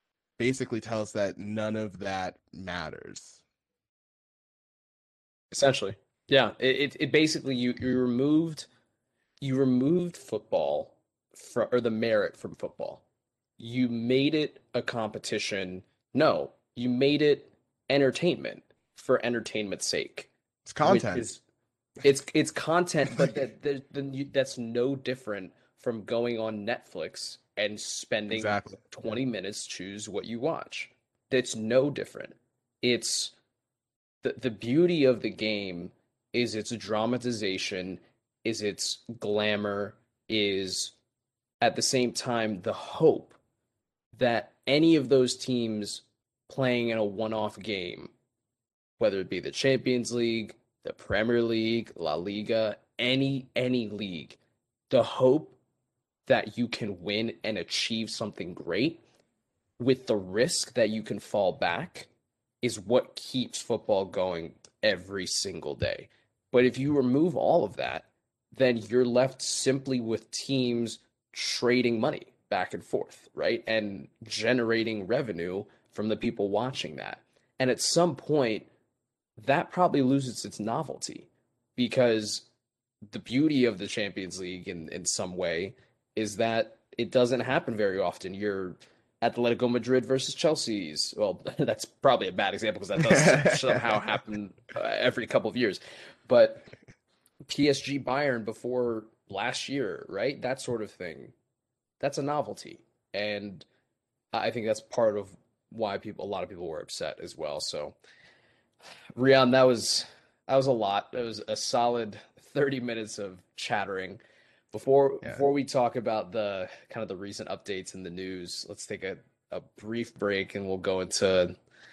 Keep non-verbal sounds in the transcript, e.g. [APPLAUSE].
basically tell us that none of that matters. Essentially, yeah. It, it it basically you you removed you removed football from or the merit from football. You made it a competition. No, you made it entertainment for entertainment's sake. It's content. is- it's it's content, but [LAUGHS] that that- that's no different from going on Netflix and spending Exactly. 20 minutes choose what you watch. That's no different. It's the the beauty of the game is its dramatization, is its glamour, is at the same time the hope that any of those teams playing in a one-off game, whether it be the Champions League, the Premier League, La Liga, any any league, the hope that you can win and achieve something great with the risk that you can fall back is what keeps football going every single day. But if you remove all of that, then you're left simply with teams trading money back and forth, right? And generating revenue from the people watching that. And at some point, that probably loses its novelty because the beauty of the Champions League in, in some way is that it doesn't happen very often. You're Atletico Madrid versus Chelsea's. Well, [LAUGHS] that's probably a bad example because that does [LAUGHS] somehow happen uh, every couple of years. But PSG Bayern before last year, right? That sort of thing. That's a novelty. And I think that's part of why people a lot of people were upset as well. So Rian, that was that was a lot. It was a solid 30 minutes of chattering. Before Yeah. before we talk about the kind of the recent updates in the news, let's take a, a brief break and we'll go into